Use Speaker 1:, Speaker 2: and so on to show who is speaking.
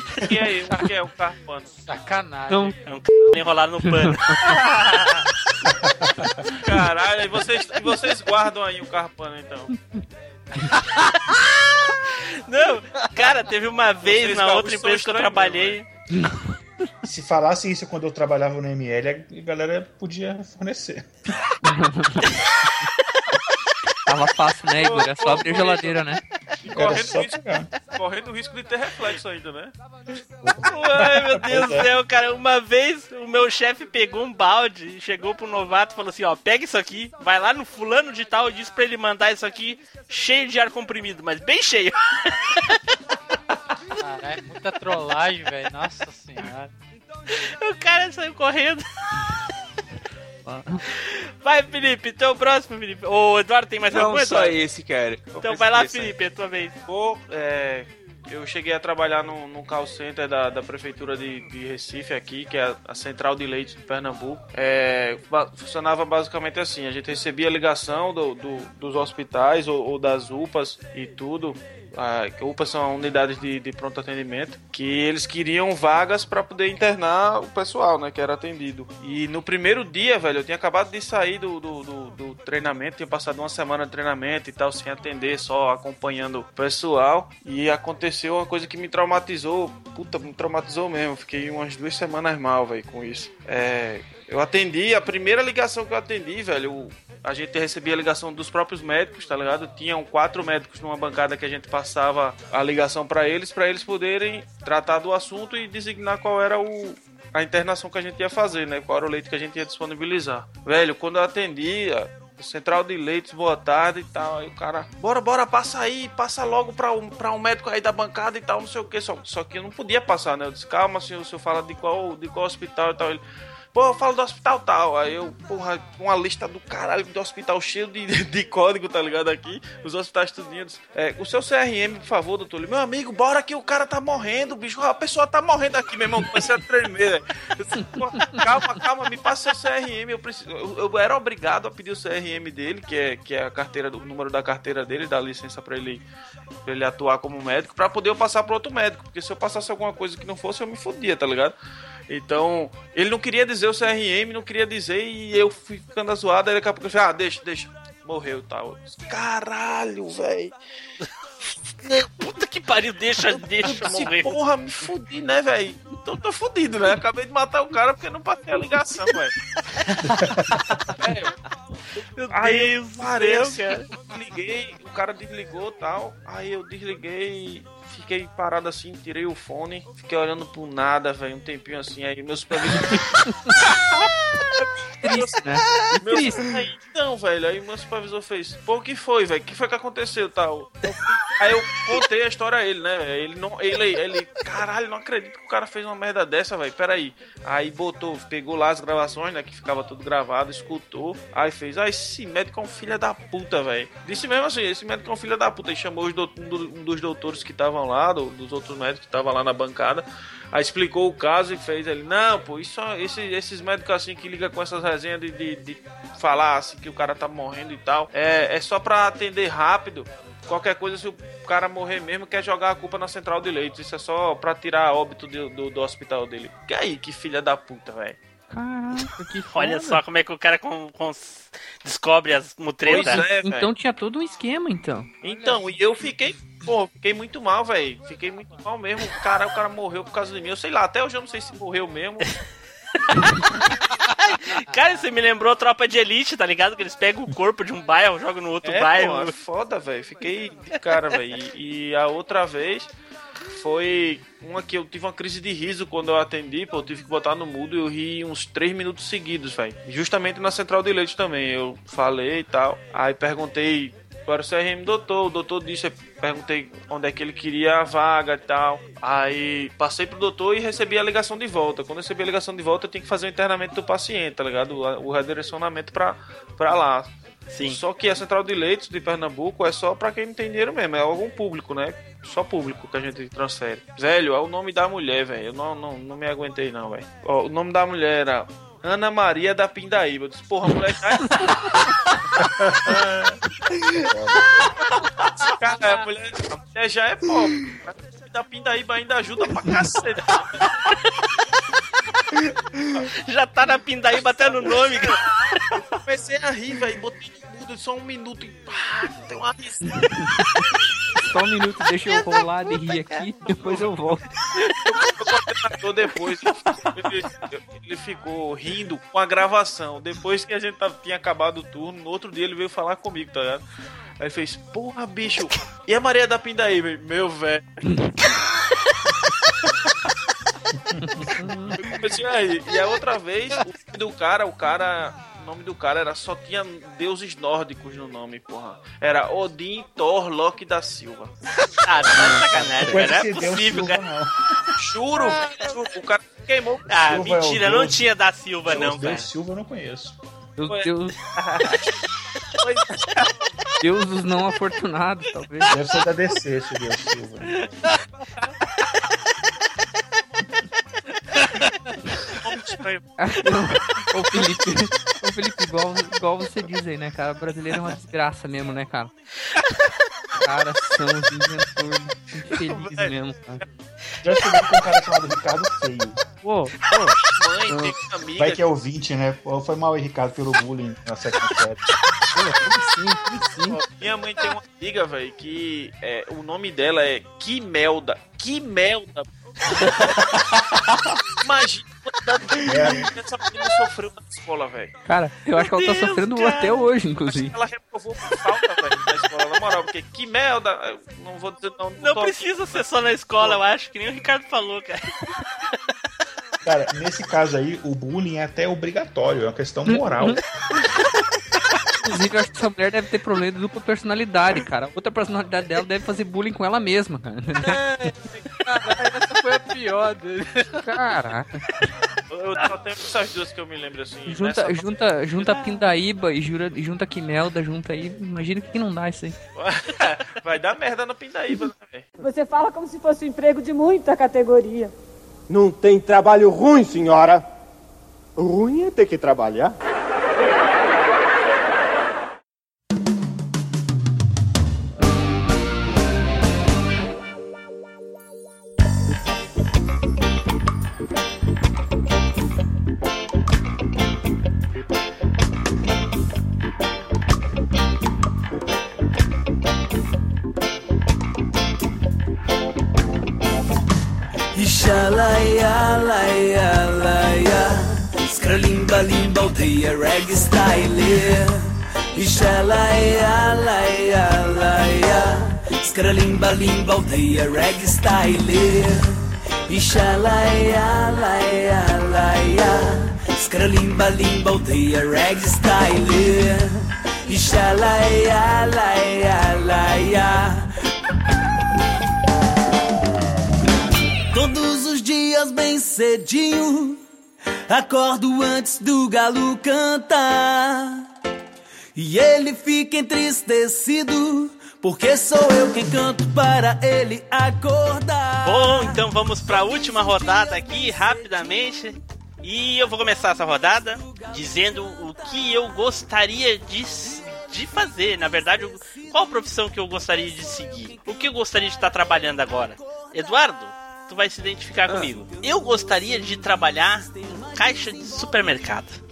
Speaker 1: Que é, o que é o carpano?
Speaker 2: Sacanagem.
Speaker 3: Então,
Speaker 4: É um c... enrolado no pano.
Speaker 1: Caralho, e vocês, e vocês guardam aí o carpano, então.
Speaker 4: Não, cara, teve uma vez
Speaker 1: Vocês
Speaker 4: na outra empresa que eu trabalhei.
Speaker 5: Se falasse isso quando eu trabalhava no ML, a galera podia fornecer.
Speaker 3: tava fácil, né, Igor? É só abrir a geladeira, né?
Speaker 1: E correndo
Speaker 5: só
Speaker 1: risco, correndo o risco de ter reflexo ainda, né?
Speaker 4: Ai, meu Deus do
Speaker 5: é.
Speaker 4: céu, cara. Uma vez o meu chefe pegou um balde, chegou pro novato e falou assim: ó, pega isso aqui, vai lá no fulano de tal e diz pra ele mandar isso aqui cheio de ar comprimido, mas bem cheio.
Speaker 2: Caralho, é muita trollagem, velho. Nossa senhora.
Speaker 4: O cara saiu correndo. Vai, Felipe, então o próximo, Felipe. Ô, Eduardo, tem mais
Speaker 6: Não
Speaker 4: alguma
Speaker 6: só
Speaker 4: Eduardo?
Speaker 6: esse, cara.
Speaker 4: Então vai lá. Felipe, é a tua vez.
Speaker 1: Pô, é, eu cheguei a trabalhar no, no call center da, da prefeitura de, de Recife aqui, que é a, a central de leite de Pernambuco. É, funcionava basicamente assim: a gente recebia ligação do, do- dos hospitais ou, ou das UPAs e tudo. A, UPAs são unidades de, de pronto atendimento, que eles queriam vagas para poder internar o pessoal, né, que era atendido. E no primeiro dia, velho, eu tinha acabado de sair do, do, do- do treinamento, tinha passado uma semana de treinamento e tal, sem atender, só acompanhando o pessoal. E aconteceu uma coisa que me traumatizou, puta, me traumatizou mesmo. Fiquei umas duas semanas mal, velho, com isso. É, eu atendi, a primeira ligação que eu atendi, velho, a gente recebia a ligação dos próprios médicos, tá ligado? Tinham quatro médicos numa bancada que a gente passava a ligação pra eles, pra eles poderem tratar do assunto e designar qual era o, a internação que a gente ia fazer, né? Qual era o leite que a gente ia disponibilizar. Velho, quando eu atendia, Central de Leites, boa tarde e tal. Aí o cara, bora, bora, passa aí, passa logo pra um, pra um médico aí da bancada e tal, não sei o que. Só, só que eu não podia passar, né? Eu disse, calma, senhor, o senhor fala de qual, de qual hospital e tal. Ele, pô, eu falo do hospital tal. Aí eu, porra, uma lista do caralho de hospital cheio de, de código, tá ligado? Aqui, os hospitais tudinhos. É, o seu CRM, por favor, doutor. Meu amigo, bora que o cara tá morrendo, bicho. A pessoa tá morrendo aqui, meu irmão. Comecei a tremer, "Pô, Calma, calma, me passa seu CRM. Eu, preciso, eu, eu era obrigado a pedir o CRM dele, que é, que é a carteira, do- o número da carteira dele, da licença pra ele, pra ele atuar como médico, pra poder eu passar pro outro médico. Porque se eu passasse alguma coisa que não fosse, eu me fodia, tá ligado? Então, ele não queria dizer o CRM, não queria dizer, e eu fui ficando azoado, aí daqui a pouco eu falei, ah, deixa, deixa. Morreu e tal. Caralho, velho.
Speaker 4: Puta que pariu, deixa, deixa
Speaker 1: Esse
Speaker 4: morrer.
Speaker 1: porra, me fudi, né, velho? Então tô fudido, né? Acabei de matar o cara porque não passei a ligação, velho.
Speaker 4: Meu
Speaker 1: Aí
Speaker 4: Deus
Speaker 1: eu parei, assim,
Speaker 4: cara.
Speaker 1: desliguei, o cara desligou e tal. Aí eu desliguei, fiquei parado assim, tirei o fone, fiquei olhando pro nada, velho, um tempinho assim, aí meu supervisor.
Speaker 3: Triste, né?
Speaker 1: Meu-
Speaker 3: Triste.
Speaker 1: Aí, então, velho, aí meu supervisor fez, pô, o que foi, velho? O que foi que aconteceu tal? Aí eu contei a história a ele, né? Ele não. Ele, ele. Caralho, não acredito que o cara fez uma merda dessa, velho. Peraí. Aí botou, pegou lá as gravações, né? Que ficava tudo gravado, escutou. Aí fez, ah, esse médico é um filho da puta, velho. Disse mesmo assim, esse médico é um filho da puta. E chamou um, do- um dos doutores que estavam lá, do- dos outros médicos que estavam lá na bancada. Aí explicou o caso e fez ele, não, pô, isso, esse- esses médicos assim que ligam com essas resenhas de, de, de falar assim que o cara tá morrendo e tal, é, é só pra atender rápido. Qualquer coisa, se o cara morrer mesmo, quer jogar a culpa na central de leitos. Isso é só pra tirar óbito do, do, do hospital dele. Que aí, que filha da puta, velho.
Speaker 3: Caraca, que
Speaker 4: Olha
Speaker 3: foda.
Speaker 4: só como é que o cara com, com- descobre as mutretas.
Speaker 1: É.
Speaker 3: Então tinha todo um esquema, então.
Speaker 1: Então, e eu fiquei, pô, fiquei muito mal, velho. Fiquei muito mal mesmo. Cara, o cara morreu por causa de mim. Eu sei lá, até hoje eu não sei se morreu mesmo.
Speaker 4: Cara, você me lembrou Tropa de Elite, tá ligado? Que eles pegam o corpo de um bairro, jogam no outro
Speaker 1: É,
Speaker 4: bairro.
Speaker 1: pô, é foda, velho. Fiquei de cara, velho. E, e a outra vez foi uma que eu tive uma crise de riso quando eu atendi, pô. Eu tive que botar no mudo e eu ri uns 3 minutos seguidos, velho. Justamente na central de leite também. Eu falei e tal. Aí perguntei para o CRM doutor. O doutor disse, perguntei onde é que ele queria a vaga e tal. Aí passei pro doutor e recebi a ligação de volta. Quando eu recebi a ligação de volta, eu tinha que fazer o internamento do paciente, tá ligado? O, redirecionamento pra, pra lá.
Speaker 4: Sim.
Speaker 1: Só que a central de leitos de Pernambuco é só pra quem não tem dinheiro mesmo, é algum público, né? Só público que a gente transfere. Velho, é o nome da mulher, velho. Eu não, não, não me aguentei, não, velho. Ó, O nome da mulher era Ana Maria da Pindaíba. Eu disse, porra, mulher já é. Cara, a mulher, a mulher já é pobre. Da Pindaíba ainda ajuda pra cacete.
Speaker 4: Já tá na pindaíba até no nome, cara.
Speaker 1: Comecei a rir, velho. Botei no mudo só um minuto e pá, deu uma risada.
Speaker 3: Só um minuto, deixa eu rolar de rir aqui, depois eu volto.
Speaker 1: depois ele, ele ficou rindo com a gravação. Depois que a gente tava- tinha acabado o turno, no outro dia ele veio falar comigo, tá ligado? Aí ele fez, porra, bicho, e a Maria da Pindaíba? Meu velho. Eu comecei a rir. E a outra vez, o do cara, o cara. O nome do cara era só tinha deuses nórdicos no nome, porra. Era Odin Thor Loki da Silva.
Speaker 4: Ah, não é sacanagem,
Speaker 5: Coisa
Speaker 4: cara. Não é
Speaker 5: Deus
Speaker 4: possível,
Speaker 5: Silva,
Speaker 4: cara.
Speaker 5: não.
Speaker 1: Juro, juro, o cara queimou.
Speaker 4: Ah,
Speaker 5: Silva é
Speaker 4: mentira, não
Speaker 5: Deus-
Speaker 4: tinha da Silva, não,
Speaker 5: Deus
Speaker 4: cara.
Speaker 5: Silva eu não conheço.
Speaker 3: Deus, Deus, Deus dos não afortunados, talvez.
Speaker 5: Deve ser da DC esse Deus Silva.
Speaker 3: Ô Felipe, ô Felipe, igual, igual você diz aí, né, cara? O brasileiro é uma desgraça mesmo, né, cara? Os caras são os inventores infelizes mesmo, cara.
Speaker 5: Já estudei com um cara chamado Ricardo Feio.
Speaker 3: Pô, pô.
Speaker 1: Mãe, tem uma amiga.
Speaker 5: Vai que é ouvinte, né? Pô, Foi mal aí, Ricardo, pelo bullying na sétima série.
Speaker 1: Ó, Minha mãe tem uma amiga, velho, que é, o nome dela é Quimelda. Quimelda. Imagina que essa menina sofreu na escola, velho.
Speaker 3: Cara, eu acho que ela tá
Speaker 4: Deus,
Speaker 3: sofrendo
Speaker 4: cara.
Speaker 3: até hoje, inclusive.
Speaker 1: Ela reprovou por falta, velho, na escola, na moral, porque Quimelda, eu não vou dizer não.
Speaker 4: Não
Speaker 1: tô-
Speaker 4: precisa ser só na escola, eu acho, que nem o Ricardo falou, cara.
Speaker 5: Cara, nesse caso aí, o bullying é até obrigatório, é uma questão moral.
Speaker 3: Inclusive, eu acho que essa mulher deve ter problema de dupla personalidade, cara. A outra personalidade dela deve fazer bullying com ela mesma, cara.
Speaker 2: Caralho, essa foi a pior dele.
Speaker 3: Caraca.
Speaker 1: Eu só tenho essas duas que eu me lembro assim.
Speaker 3: Junta,
Speaker 1: nessa-
Speaker 3: junta, junta Pindaíba e jura, junta Quimelda, junta aí. Imagina o que, que não dá isso aí.
Speaker 1: Vai dar merda no Pindaíba, né, velho?
Speaker 7: Você fala como se fosse um emprego de muita categoria.
Speaker 8: Não tem trabalho ruim, senhora. Ruim é ter que trabalhar.
Speaker 9: Aldeia reg style Ixalaia laia laia Scralimba limba aldeia reg style Ixalaia laia laia Todos os dias bem cedinho Acordo antes do galo cantar. E ele fica entristecido Porque sou eu quem canto para ele acordar
Speaker 4: Bom, então vamos pra última rodada aqui, rapidamente. E eu vou começar essa rodada dizendo o que eu gostaria de, de fazer. Na verdade, qual a profissão que eu gostaria de seguir? O que eu gostaria de estar trabalhando agora? Eduardo, tu vai se identificar comigo. Eu gostaria de trabalhar em caixa de supermercado.